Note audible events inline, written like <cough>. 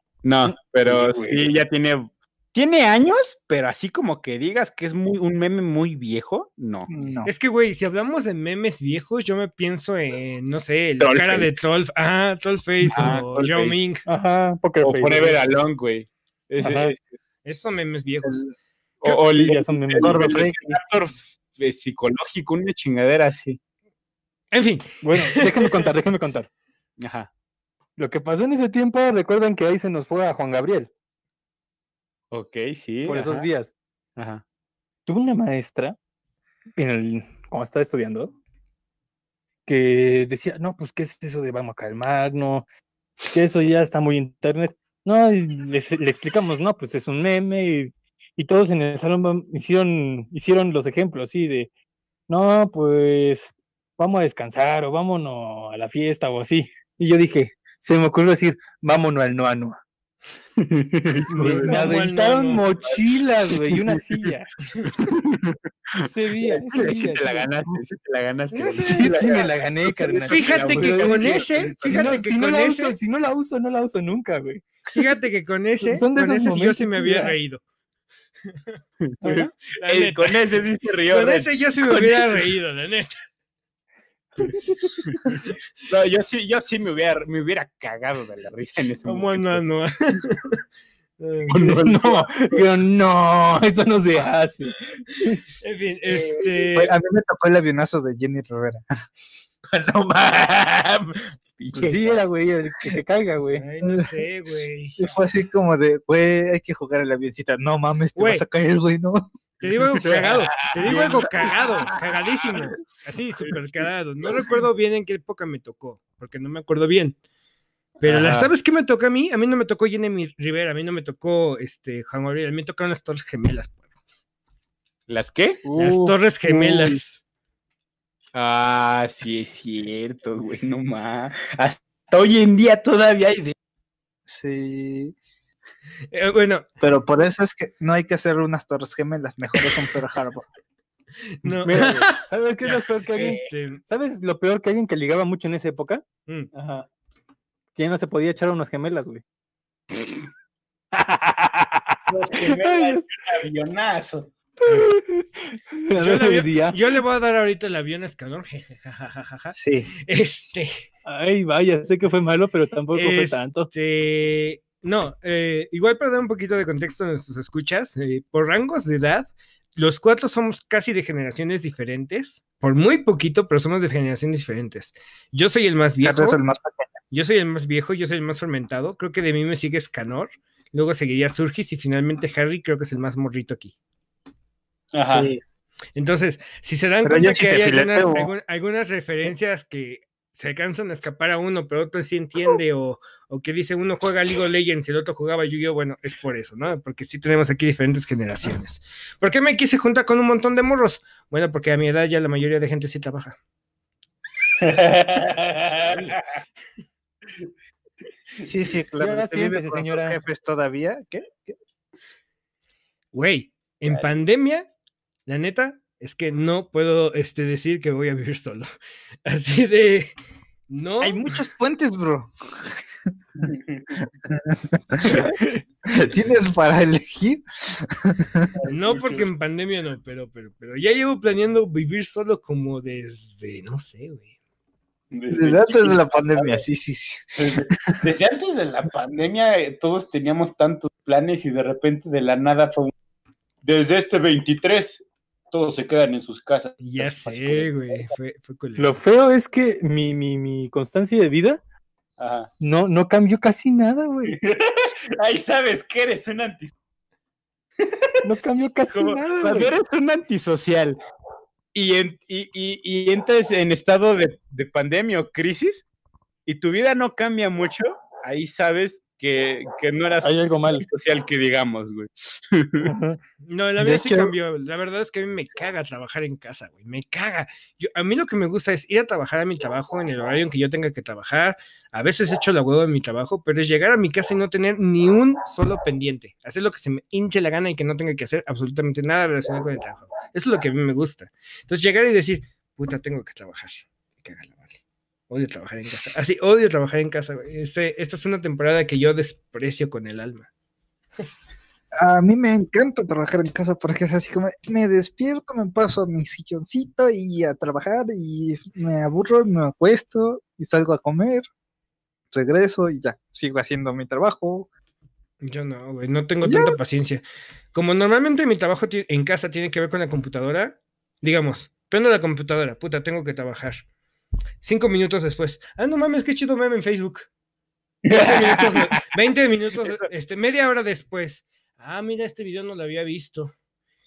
No, pero sí, güey. ya tiene. Tiene años, pero así como que digas que es muy, un meme muy viejo, no. No. Es que, güey, si hablamos de memes viejos, yo me pienso en, no sé, la Trollface. cara de Troll, ah, Trollface Ah, o Trollface. Yao Ming. Ajá, Poker O Face. Forever Alone, güey. Ese- Ajá. Esos son memes viejos. o, o Sí, el- ya son memes. el- Gordo el- <laughs> Freddy. factor eh, psicológico, una chingadera así. En fin, Bueno, déjenme contar, déjenme contar. Ajá. Lo que pasó en ese tiempo, recuerdan que ahí se nos fue a Juan Gabriel Ok, sí. por esos ajá, días. Ajá. Tuve una maestra en el, cuando estaba estudiando, que decía, no, pues, ¿qué es eso de vamos a calmar? No, que eso ya está muy internet. No, y les- le explicamos, no, pues es un meme y, y todos en el salón vam- hicieron, hicieron los ejemplos, sí, de, no, pues vamos a descansar o vámonos a la fiesta o así. Y yo dije, se me ocurrió decir, vámonos al noano. Me, me Vamos al aventaron noano. mochilas, güey, y una silla. Ese día, ese Sí día, te la sí. ganaste, sí te la ganaste. No güey. sé. Sí, sí, me la gané, carnal. Fíjate que Pero con es ese, Si no, fíjate que si no con la ese, uso, si no la uso, no la uso nunca, güey. fíjate que con ese, son de con esos ese sí yo sí momentos me que había ya- reído. Ajá. La Ey, neta. con ese sí se rió. Con Ren. ese yo sí me con hubiera ese. reído, la neta. No, yo sí, yo sí me hubiera, me hubiera cagado de la risa en ese Como no, <laughs> momento. no. Eh, No, pero no, eso no se hace. En fin, este. Güey, A mí me tocó el avionazo de Jenny Rivera. No mames. Pues sí, era, güey, el que te caiga, güey. Ay, no sé, güey. Y fue así como de, güey, hay que jugar a la avioncita. No mames, te Güey. vas a caer, güey, no. Te digo algo cagado, te digo algo cagado, cagadísimo. Así, súper cagado. No recuerdo bien en qué época me tocó, porque no me acuerdo bien. Pero la- Ajá. ¿sabes qué me tocó a mí? A mí no me tocó Jenny Rivera, a mí no me tocó este, Juan Gabriel, a mí me tocaron las Torres Gemelas. pueblo. ¿Las qué? Las Uh, Torres Gemelas. <laughs> Ah, sí es cierto, güey, no mames. Hasta hoy en día todavía hay de... Sí. Eh, bueno, Pero por eso es que no hay que hacer unas torres gemelas, mejor es un Pearl Harbor. no. mira, <laughs> eh, güey, ¿Sabes qué es lo peor que alguien? Este, ¿Sabes lo peor que alguien que ligaba mucho en esa época? mm. Ajá. Que ya no se podía echar unas gemelas, güey. Ay, Dios. <laughs> avionazo. <laughs> A Yo ver, la hoy vi- día. Yo le voy a dar ahorita el avión a Escalón. <laughs> jajajaja. <laughs> Sí. Este, Ay, vaya, sé que fue malo, pero tampoco fue Es- tanto. este, no, eh, igual para dar un poquito de contexto a nuestros escuchas, eh, por rangos de edad, los cuatro somos casi de generaciones diferentes, por muy poquito, pero somos de generaciones diferentes. Yo soy el más viejo, Carlos el más pequeño. yo soy el más viejo, yo soy el más fermentado, creo que de mí me sigue Escanor, luego seguiría Surgis y finalmente Harry creo que es el más morrito aquí. Ajá. Sí. Entonces, si se dan Pero yo cuenta sí que hay te algunas, fileteo. algún- algunas referencias que se alcanzan a escapar a uno, pero otro sí entiende, o, o que dice uno juega League of Legends, el otro jugaba Yu-Gi-Oh! Bueno, es por eso, ¿no? Porque sí tenemos aquí diferentes generaciones. ¿Por qué me quise juntar con un montón de morros? Bueno, porque a mi edad ya la mayoría de gente sí trabaja. Sí, sí, claro. Ya que vive siéntese, con sus señora. jefes todavía? ¿Qué? ¿Qué? Güey, en Claro. pandemia, la neta, es que no puedo este, decir que voy a vivir <laughs> solo. Así de. No. Hay muchos puentes, <laughs> bro. Tienes para elegir. No, porque en pandemia no, pero, pero, pero ya llevo planeando vivir solo como desde, no sé, güey. Desde antes de la pandemia, sí, sí, sí. Desde, <laughs> desde antes de la pandemia eh, todos teníamos tantos planes y de repente de la nada fue un... Desde este 23 todos se quedan en sus casas. Ya Así pasó. sé, güey. Fue, fue culero. Lo feo es que mi, mi, mi constancia de vida Ajá. no, no cambió casi nada, güey. Ahí sabes que eres un anti... No <laughs> cambió casi Como nada, Cuando güey. eres un antisocial y, en- y, y- y entras en estado de, de pandemia o crisis y tu vida no cambia mucho, ahí sabes que, que no eras Hay algo mal. antisocial que digamos, güey. Ajá. No, la De vida sí hecho- cambió. La verdad es que a mí me caga trabajar en casa, güey. Me caga. Yo, a mí lo que me gusta es ir a trabajar a mi trabajo en el horario en que yo tenga que trabajar. A veces echo la hueva en mi trabajo, pero es llegar a mi casa y no tener ni un solo pendiente. Hacer lo que se me hinche la gana y que no tenga que hacer absolutamente nada relacionado con el trabajo. Eso es lo que a mí me gusta. Entonces llegar y decir, puta, tengo que trabajar. Me caga la madre. Odio trabajar en casa. Así, odio trabajar en casa. güey. Este, esta es una temporada que yo desprecio con el alma. A mí me encanta trabajar en casa porque es así como me despierto, me paso a mi silloncito y a trabajar y me aburro, me acuesto y salgo a comer, regreso y ya, sigo haciendo mi trabajo. Yo no, güey, no tengo tanta paciencia. Como normalmente mi trabajo ti- en casa tiene que ver con la computadora, digamos, prendo la computadora, puta, tengo que trabajar. Cinco minutos después, ah, no mames, qué chido meme en Facebook. 20 minutos, <laughs> me- 20 minutos, este, media hora después, ah, mira, este video no lo había visto.